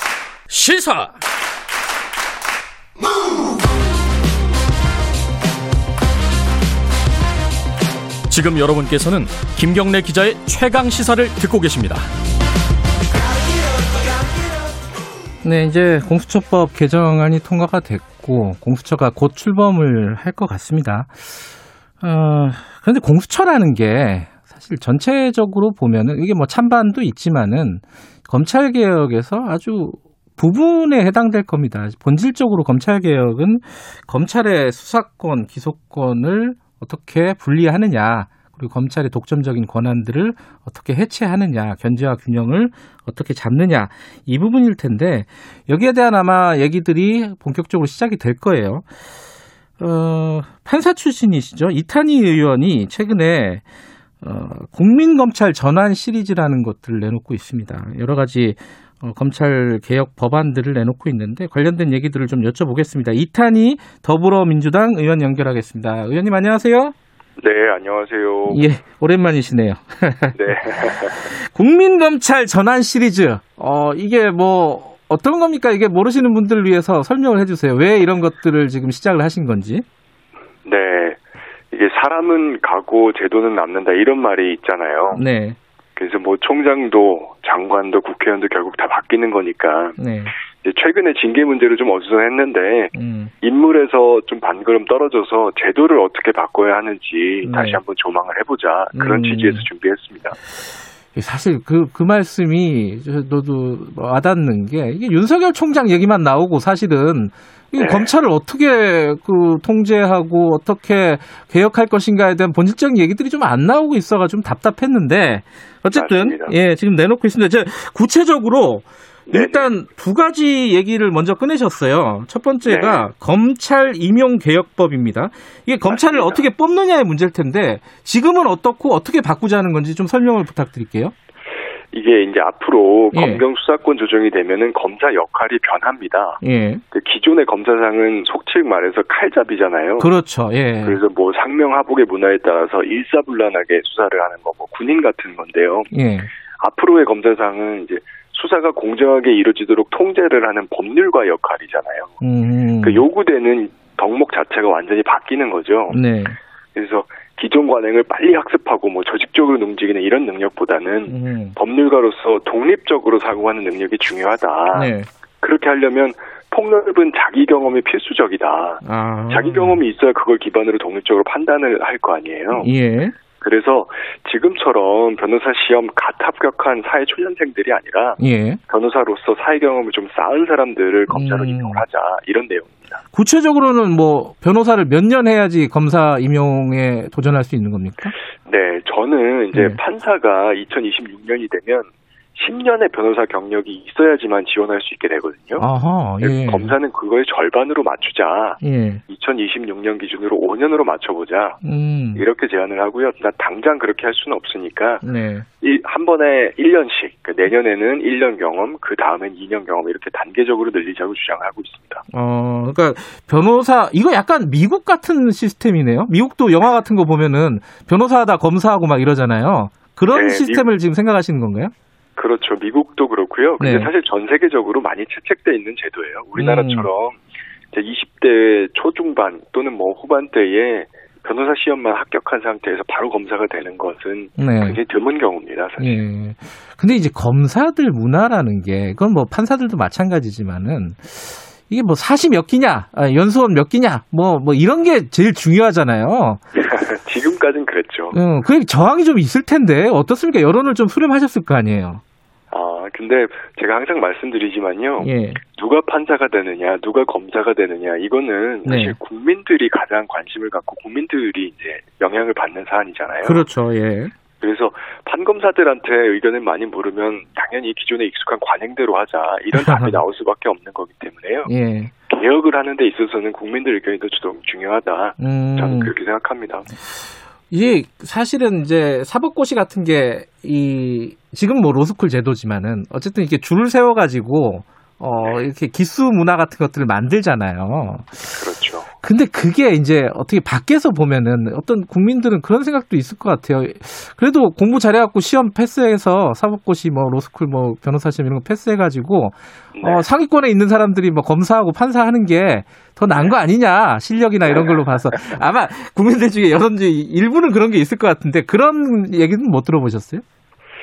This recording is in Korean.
시사 지금 여러분께서는 김경래 기자의 최강 시사를 듣고 계십니다. 네, 이제 공수처법 개정안이 통과가 됐고 공수처가 곧 출범을 할 것 같습니다. 어, 그런데 공수처라는 게 사실 전체적으로 보면은 이게 뭐 찬반도 있지만은 검찰 개혁에서 아주 부분에 해당될 겁니다. 본질적으로 검찰 개혁은 검찰의 수사권, 기소권을 어떻게 분리하느냐, 그리고 검찰의 독점적인 권한들을 어떻게 해체하느냐, 견제와 균형을 어떻게 잡느냐 이 부분일 텐데 여기에 대한 아마 얘기들이 본격적으로 시작이 될 거예요. 어, 판사 출신이시죠 이탄희 의원이 최근에 어, 국민검찰 전환 시리즈라는 것들을 내놓고 있습니다. 여러 가지 어, 검찰 개혁 법안들을 내놓고 있는데 관련된 얘기들을 좀 여쭤보겠습니다. 이탄희 더불어민주당 의원 연결하겠습니다. 의원님 안녕하세요. 네, 안녕하세요. 예, 오랜만이시네요. 네. 국민검찰 전환 시리즈. 어, 이게 뭐, 어떤 겁니까? 이게 모르시는 분들을 위해서 설명을 해주세요. 왜 이런 것들을 지금 시작을 하신 건지. 네. 이게 사람은 가고 제도는 남는다 이런 말이 있잖아요. 네. 그래서 뭐 총장도 장관도 국회의원도 결국 다 바뀌는 거니까. 네. 최근에 징계 문제를 좀 어수선했는데 음. 인물에서 좀 반걸음 떨어져서 제도를 어떻게 바꿔야 하는지 네. 다시 한번 조망을 해보자 그런 음. 취지에서 준비했습니다. 사실 그, 그 말씀이 너도 와닿는 게 이게 윤석열 총장 얘기만 나오고 사실은 네. 검찰을 어떻게 그 통제하고 어떻게 개혁할 것인가에 대한 본질적인 얘기들이 좀 안 나오고 있어가 좀 답답했는데 어쨌든 맞습니다. 예 지금 내놓고 있습니다. 제 구체적으로. 일단 두 가지 얘기를 먼저 꺼내셨어요. 첫 번째가 네. 검찰 임용 개혁법입니다. 이게 검찰을 맞습니다. 어떻게 뽑느냐의 문제일 텐데 지금은 어떻고 어떻게 바꾸자는 건지 좀 설명을 부탁드릴게요. 이게 이제 앞으로 예. 검경 수사권 조정이 되면은 검사 역할이 변합니다. 예. 그 기존의 검사장은 속칭 말해서 칼잡이잖아요. 그렇죠. 예. 그래서 뭐 상명하복의 문화에 따라서 일사불란하게 수사를 하는 거, 뭐 군인 같은 건데요. 예. 앞으로의 검사장은 이제 수사가 공정하게 이루어지도록 통제를 하는 법률가 역할이잖아요. 음. 그 요구되는 덕목 자체가 완전히 바뀌는 거죠. 네. 그래서 기존 관행을 빨리 학습하고 뭐 조직적으로 움직이는 이런 능력보다는 음. 법률가로서 독립적으로 사고하는 능력이 중요하다. 네. 그렇게 하려면 폭넓은 자기 경험이 필수적이다. 아. 자기 경험이 있어야 그걸 기반으로 독립적으로 판단을 할 거 아니에요. 예. 그래서 지금처럼 변호사 시험 갓 합격한 사회 초년생들이 아니라 예. 변호사로서 사회 경험을 좀 쌓은 사람들을 검사로 음. 임용을 하자 이런 내용입니다. 구체적으로는 뭐 변호사를 몇 년 해야지 검사 임용에 도전할 수 있는 겁니까? 네, 저는 이제 네. 판사가 2026년이 되면 10년의 변호사 경력이 있어야지만 지원할 수 있게 되거든요. 아하, 예. 검사는 그거의 절반으로 맞추자. 예. 2026년 기준으로 5년으로 맞춰보자. 음. 이렇게 제안을 하고요. 나 당장 그렇게 할 수는 없으니까 네. 이, 한 번에 1년씩 그러니까 내년에는 1년 경험, 그 다음엔 2년 경험 이렇게 단계적으로 늘리자고 주장을 하고 있습니다. 어, 그러니까 변호사 이거 약간 미국 같은 시스템이네요. 미국도 영화 같은 거 보면은 변호사다 검사하고 막 이러잖아요. 그런 네, 시스템을 미... 지금 생각하시는 건가요? 그렇죠. 미국도 그렇고요. 근데 네. 사실 전 세계적으로 많이 채택돼 있는 제도예요. 우리나라처럼 음. 이제 20대 초중반 또는 뭐 후반대에 변호사 시험만 합격한 상태에서 바로 검사가 되는 것은 네. 굉장히 드문 경우입니다, 사실. 네. 근데 이제 검사들 문화라는 게 그건 뭐 판사들도 마찬가지지만은 이게 뭐 사시 몇 기냐, 아, 연수원 몇 기냐, 뭐, 뭐 이런 게 제일 중요하잖아요. 지금까지는 그랬죠. 응, 그 저항이 좀 있을 텐데 어떻습니까? 여론을 좀 수렴하셨을 거 아니에요. 아, 근데 제가 항상 말씀드리지만요. 예. 누가 판사가 되느냐, 누가 검사가 되느냐, 이거는 사실 네. 국민들이 가장 관심을 갖고 국민들이 이제 영향을 받는 사안이잖아요. 그렇죠, 예. 그래서 판검사들한테 의견을 많이 물으면 당연히 기존에 익숙한 관행대로 하자 이런 답이 나올 수밖에 없는 거기 때문에요. 예. 개혁을 하는 데 있어서는 국민들 의견이 더 중요하다. 음. 저는 그렇게 생각합니다. 이게 사실은 이제 사법고시 같은 게 이 지금 뭐 로스쿨 제도지만은 어쨌든 이렇게 줄을 세워 가지고 어 이렇게 기수 문화 같은 것들을 만들잖아요. 그렇죠. 근데 그게 이제 어떻게 밖에서 보면은 어떤 국민들은 그런 생각도 있을 것 같아요. 그래도 공부 잘해갖고 시험 패스해서 사법고시 뭐 로스쿨 뭐 변호사 시험 이런 거 패스해가지고 네. 어, 상위권에 있는 사람들이 뭐 검사하고 판사하는 게 더 나은 거 아니냐 실력이나 이런 걸로 봐서 아마 국민들 중에 여전히 일부는 그런 게 있을 것 같은데 그런 얘기는 못 들어보셨어요?